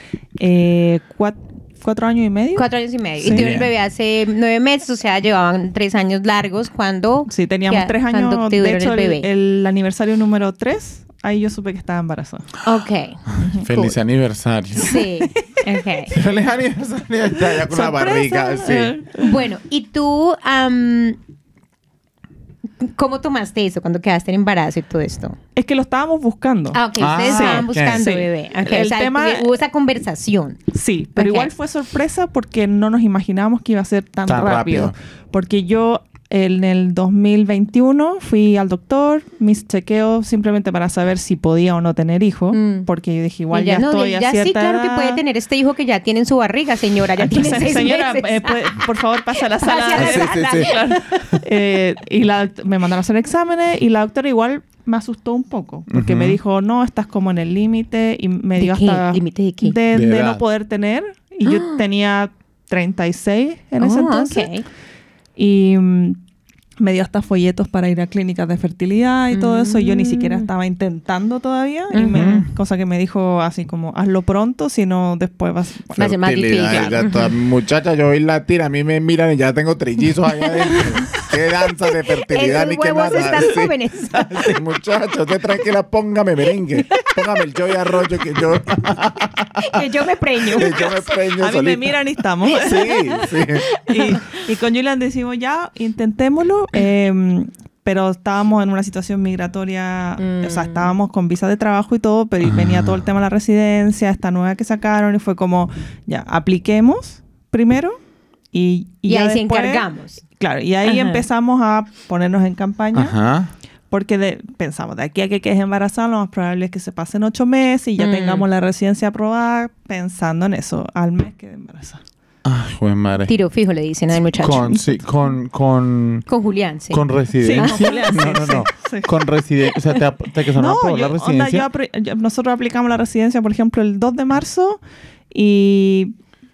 Eh, cuat- cuatro años y medio. Cuatro años y medio. Sí. Y tuvieron el Bien. bebé hace nueve meses, o sea, llevaban tres años largos cuando... Sí, teníamos que- tres Cuando años. De tuvieron hecho, el el, bebé. el aniversario número tres, ahí yo supe que estaba embarazada. Ok, Feliz aniversario. sí, ok. Feliz aniversario ya, ya con la Sorpresa. Ah. barriga, sí. Bueno, ¿y tú am, cómo tomaste eso cuando quedaste en embarazo y todo esto? Es que lo estábamos buscando. Ah, ok, Ah, ustedes estaban ok. buscando Sí. bebé. Ok, El o sea, tema- tuve- hubo esa conversación. Sí, pero Ok. igual fue sorpresa porque no nos imaginábamos que iba a ser tan, Tan rápido. rápido. Porque yo en el 2021 fui al doctor, mis chequeos simplemente para saber si podía o no tener hijo, Mm. porque yo dije igual Y ya, no, estoy ya a sí, cierta claro que edad. puede tener este hijo que ya tiene en su barriga, señora, ya tiene Entonces, seis señora, meses. eh, puede- por favor, pasa a la Pase sala. a la Sí, sí, sala. sí. Eh, y la doct- me mandaron a hacer exámenes y la doctora igual me asustó un poco porque Ujú. me dijo, no, estás como en el límite y me ¿De dio qué? hasta... ¿Límite de qué? De, De de edad. no poder tener. Y yo tenía 36 en ese Oh, entonces. ok. Y mm, me dio hasta folletos para ir a clínicas de fertilidad y todo eso. Y yo ni siquiera Mm. estaba intentando todavía. y me- Ujú. cosa que me dijo así como, hazlo pronto, si no después vas... Va a ser más Fertilidad, difícil. ya está. Muchacha, yo vi la tira, a mí me miran y ya tengo trillizos allá adentro. qué danza de fertilidad Esos ni qué huevos nada. están Sí. jóvenes. Sí, muchachos, usted tranquila, póngame merengue. Póngame el yo y arroyo que yo, que yo me preño. que yo me preño A mí me solita. miran y estamos. Sí, sí. y, y con Julian decimos ya, intentémoslo. eh, pero estábamos en una situación migratoria, Mm. o sea, estábamos con visa de trabajo y todo, pero y venía todo el tema de la residencia, esta nueva que sacaron, y fue como, ya, apliquemos primero y, y Y ya ahí se después- encargamos. Claro, y ahí Ajá. empezamos a ponernos en campaña, Ajá. porque de- pensamos, de aquí a que quedes embarazada, lo más probable es que se pasen ocho meses y ya Mm. tengamos la residencia aprobada, pensando en eso, al mes quedé embarazada. Ay, buen madre. Tiro fijo, le dicen al muchacho. Con, Con, sí, con, con, Julián, sí. con residencia. Sí, con no, residencia, no, no. sí, sí. Con residencia. O sea, te, ap- te que No, por yo- la onda, residencia. yo apro- yo- nosotros aplicamos la residencia, por ejemplo, el 2 de marzo y